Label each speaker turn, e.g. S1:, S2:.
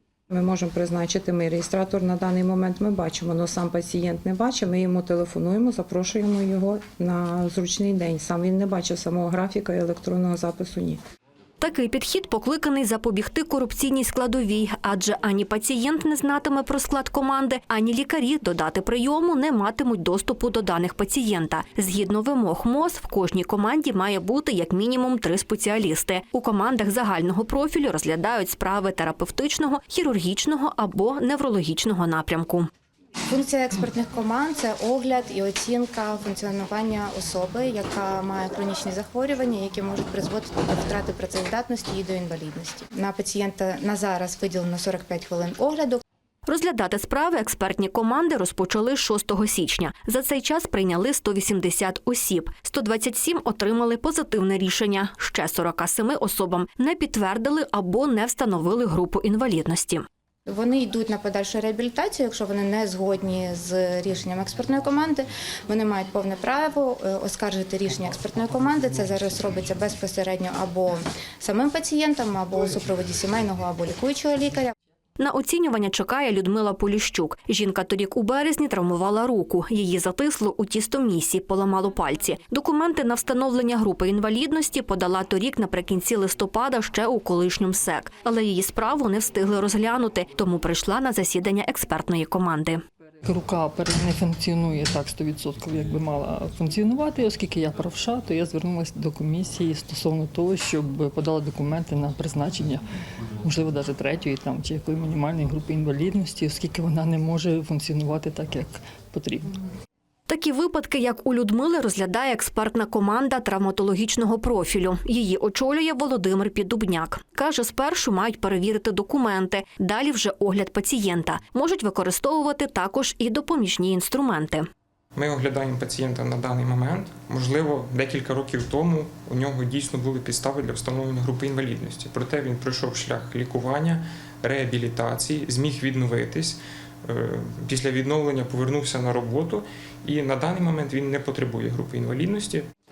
S1: Ми можемо призначити ми реєстратор на даний момент. Ми бачимо, але сам пацієнт не бачить. Ми йому телефонуємо, запрошуємо його на зручний день. Сам він не бачив самого графіка і електронного запису. Ні.
S2: Такий підхід покликаний запобігти корупційній складовій, адже ані пацієнт не знатиме про склад команди, ані лікарі до дати прийому не матимуть доступу до даних пацієнта. Згідно вимог МОЗ, в кожній команді має бути як мінімум три спеціалісти. У командах загального профілю розглядають справи терапевтичного, хірургічного або неврологічного напрямку.
S3: Функція експертних команд це огляд і оцінка функціонування особи, яка має хронічні захворювання, які можуть призводити до втрати працездатності і до інвалідності. На пацієнта на зараз виділено 45 хвилин огляду.
S2: Розглядати справи експертні команди розпочали 6 січня. За цей час прийняли 180 осіб. 127 отримали позитивне рішення. Ще 47 особам не підтвердили або не встановили групу інвалідності.
S3: Вони йдуть на подальшу реабілітацію, якщо вони не згодні з рішенням експертної команди. Вони мають повне право е, оскаржити рішення експертної команди. Це зараз робиться безпосередньо або самим пацієнтом, або у супроводі сімейного або лікуючого лікаря.
S2: На оцінювання чекає Людмила Поліщук. Жінка торік у березні травмувала руку. Її затисло у тістомісі, поламало пальці. Документи на встановлення групи інвалідності подала торік наприкінці листопада ще у колишньому СЕК. Але її справу не встигли розглянути, тому прийшла на засідання експертної команди.
S4: Рука не функціонує так 100%, як би мала функціонувати, оскільки я правша, то я звернулася до комісії стосовно того, щоб подала документи на призначення, можливо, навіть третьої там чи якої мінімальної групи інвалідності, оскільки вона не може функціонувати так, як потрібно.
S2: Такі випадки, як у Людмили, розглядає експертна команда травматологічного профілю. Її очолює Володимир Піддубняк. Каже, спершу мають перевірити документи, далі вже огляд пацієнта. Можуть використовувати також і допоміжні інструменти.
S5: Ми оглядаємо пацієнта на даний момент. Можливо, декілька років тому у нього дійсно були підстави для встановлення групи інвалідності. Проте він пройшов шлях лікування, реабілітації, зміг відновитись. Е, Після відновлення повернувся на роботу, і на даний момент він не потребує групи інвалідності.